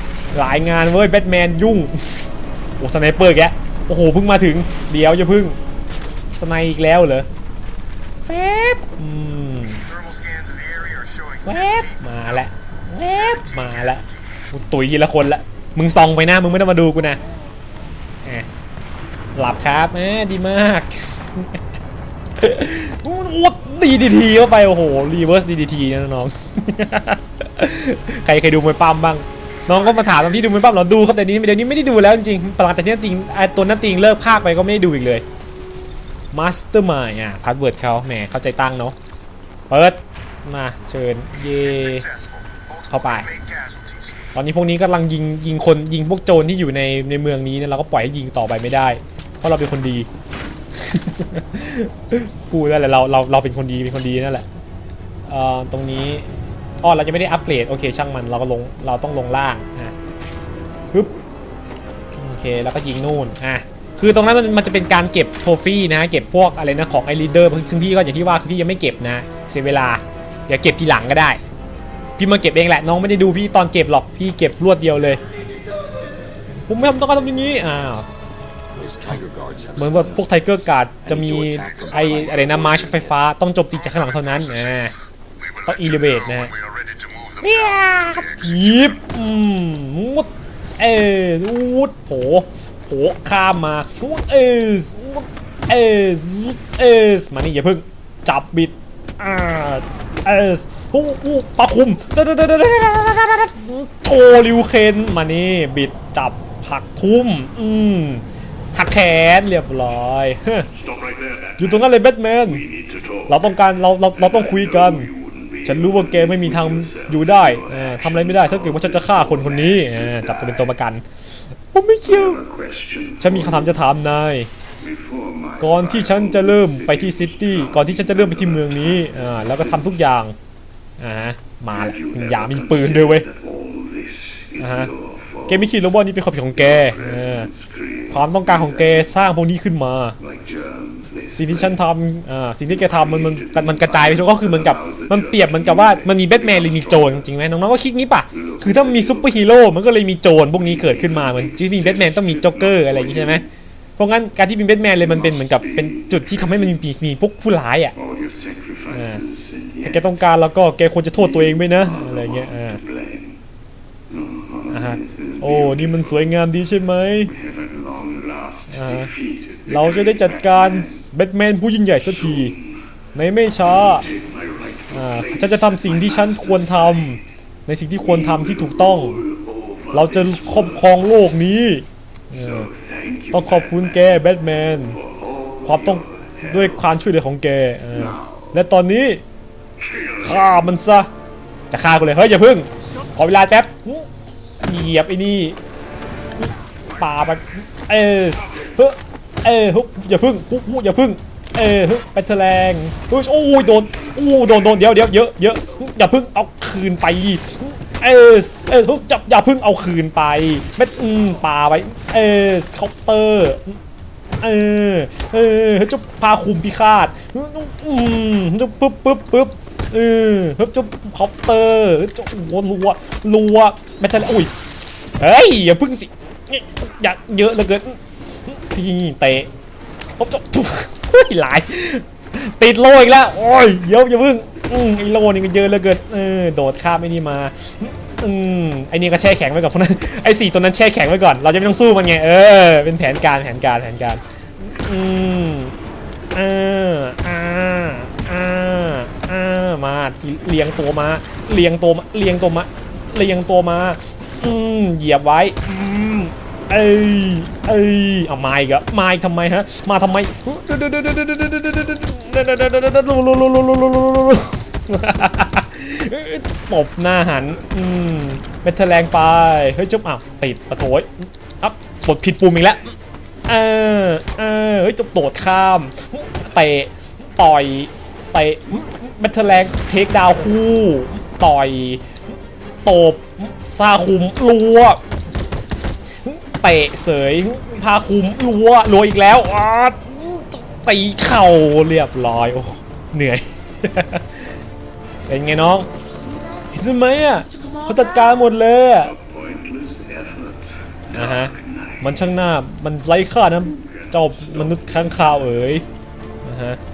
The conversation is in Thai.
หลายงานเว้ยแบทแมนยุ่งโอ้สไนเปอร์แกโอ้โหเพิ่งมาถึงเดี๋ยวอย่าเพิ่งสไนอีกแล้วเหรอแฟบอืม Thermal scans of the area are showing แวบมาแล้วแวบมาแล้วกูตุ๋ยทีละคนละมึงซองไปหน้ามึงไม่ต้องมาดูกูนะหลับครับแมดีมาก โอ้ดีดีทีเข้าไปโอ้โหรีเวิร์สดีดีทีนะน้องใครเคยดูมวยปั้มบ้างน้องก็มาถามตอนที่ดูมวยปั้มเราดูครับแต่นี้เดี๋ยวนี้ไม่ได้ดูแล้วจริงๆหลังจากนี้จริงไอตัวนั้นจริงเลิกภาคไปก็ไม่ได้ดูอีกเลยมาสเตอร์มายอะพาสเวิร์ดเขาแหมเข้าใจตั้งเนาะเปิดมาเชิญเย่ successful. How Multiple bad? inmate casualties. ตอนนี้พวกนี้กำลังยิงยิงคนยิงพวกโจรที่อยู่ในในเมืองนี้เนี่ยเราก็ปล่อยให้ยิงต่อไปไม่ได้ เพราะเราเป็นคนดี พูดนั่นแหละเราเราเราเป็นคนดีเป็นคนดีนั่นแหละเอ่อตรงนี้อ๋อเราจะไม่ได้อัปเกรดโอเคช่างมันเราก็ลงเราต้องลงล่างอะฮึบโอเคแล้วก็ยิงนู่นอะคือตรงนั้นมันจะเป็นการเก็บโทฟี่นะ เก็บพวกอะไรนะของไอรีเดอร์ซึ่งพี่ก็อย่างที่ว่าพี่ยังไม่เก็บนะ เสียเวลาเดี๋ยวเก็บทีหลังก็ได้ พี่มาเก็บเองแหละน้องไม่ได้ดูพี่ตอนเก็บหรอกพี่เก็บรวดเดียวเลยผมไม่ทำต้องการทำอย่างนี้อ้าว เหมือนว่าพวกไทเกอร์การ์ดจะมีไออะไรนะมาร์ชไฟฟ้าต้องโจมตีจากข้างหลังเท่านั้นอ่า We will Oh, let them elevate, know nah. when we are ready to move them เปีย down. ยิบอืมมุดเออวุดโผโผข้ามมาวุดเอสวุดเอสวุดเอสมานี่อย่าเพิ่งจับบิดอ่าเอสฮู้ฮู้ปะคุมเดดเดดเดดเดดเดดโชว์ริวเคนมานี่บิดจับหักทุ่ม อืม หักแขนเรียบร้อย อยู่ตรงนั้นเลยแบทแมน เราต้องการเราเราเราต้องคุยกัน ฉันรู้ว่าแกไม่มีทางอยู่ได้ทำอะไรไม่ได้ถ้าเกิดว่าฉันจะฆ่าคนคนนี้จับตัวเป็นตัวประกันผมไม่เชื่อฉันมีคำถามจะถามนายก่อนที่ฉันจะเริ่มไปที่ซิตี้ก่อนที่ฉันจะเริ่มไปที่เมืองนี้อ่าแล้วก็ทำทุกอย่างอ่ามาแล้วมียามีปืนด้วยเว้ย all this is อ่าแกไม่คิดหรอกว่านี่เป็นความผิดของแกเออ Create ความต้องการของแกสร้างพวกนี้ขึ้นมา like germs. They สิ่งที่ฉันทำอ่าสิ่งที่แกทำมันมันมันมันกระจายไปทั่วก็คือเหมือนกับมันเปรียบเหมือนกับว่ามันมีแบทแมนหรือมีโจรจริงไหมน้องๆก็คิดนี้ป่ะคือถ้ามีซุปเปอร์ฮีโร่มันก็เลยมีโจรพวกนี้เกิดขึ้นมาเหมือนที่มีแบทแมนต้องมีจ็อกเกอร์อะไรอย่างงี้ใช่ไหมเพราะงั้นการที่มีแบทแมนเลยมันเป็นเหมือนกับเป็นจุดที่ทำให้มันมีมีพวกผู้ร้ายอะ all your sacrifices and ถ้า yet แกต้องการแล้วก็แกควรจะโทษตัวเองไว้นะอะไรเงี้ยอ่า blame. อ่าฮะโอ้นี่มันสวยงามดีใช่ไหม เราจะได้จัดการแบทแมนผู้ยิ่งใหญ่สักที ในไม่ช้าฉันจะทำสิ่งที่ฉันควรทำในสิ่งที่ควรทำที่ถูกต้อง เราจะครอบครองโลกนี้ ต้องขอบคุณแกแบทแมนความต้องด้วยความช่วยเหลือของแกและตอนนี้ฆ่ามันซะ จะฆ่ากูเลย เฮ้ย อย่าพึ่ง ขอเวลาแป๊บเหยียบไอ้นี่ปาไปเออ เฮ้ยเออฮึบอย่าพึ่งฮุบฮุบอย่าพึ่งเออฮึบไปแฉลงเฮ้ยโอ้ยโดนโอ้โดนโดนเดี๋ยวเดี๋ยวเยอะเยอะอย่าพึ่งเอาคืนไปเออเออฮึบจับอย่าพึ่งเอาคืนไปเม็ดอืมปาไปเออเคาน์เตอร์เออเออจะพาคุมพิฆาตอืมจะปึ๊บปึ๊บปึ๊บเออเฮ้ยจะคาน์เตอร์จะโอ้รัวรัวไม่ทันแล้วอุ้ยเฮ้ยอย่าพึ่งสิอย่าเยอะเหลือเกิน ที่เตะโอ๊บจบทุกเฮ้ยหลาย ติดโลอีกแล้ว โอ้ยเดี๋ยวอย่าพึ่งอืมไอโลนี่ก็เยอะเหลือเกินเออโดดข้ามไอ้นี่มาอืมไอ้นี่ก็แช่แข็งไว้ก่อนพวกนั้นไอ้สี่ตัวนั้นแช่แข็งไว้ก่อน เราจะไม่ต้องสู้มันไงเออเป็นแผนการแผนการแผนการอืมอ่าอ่าอ่ามาเลียงตัวมาเลียงตัวมาเลียงตัวมาเลียงตัวมาอืมเหยียบไว้อืม เอ้ยเอ้ยเอามาอีกอะมาทำไมฮะ มาทำไมตบหน้าหัน อืมเป็นแถลงไป เฮ้ยจุ๊บอ้าวติดปะโถยอัพกดผิดปุ่มอีกแล้วเออเออเฮ้ยจะโดดข้าม เตะ ต่อย เตะแบทเทอร์แลงเทคดาวคู่ ต่อย ตบซาคุมรัว เตะเสยพาคุมรัวรัวอีกแล้วอ้าตีเข่าเรียบร้อยโอ้เหนื่อย เป็นไงน้อง เห็นไหมอะเขาจัดการหมดเลยอะนะฮะมันช่างหน้ามันไร้ค่านะเจ้ามนุษย์ข้างคาวเอ๋ยนะฮะ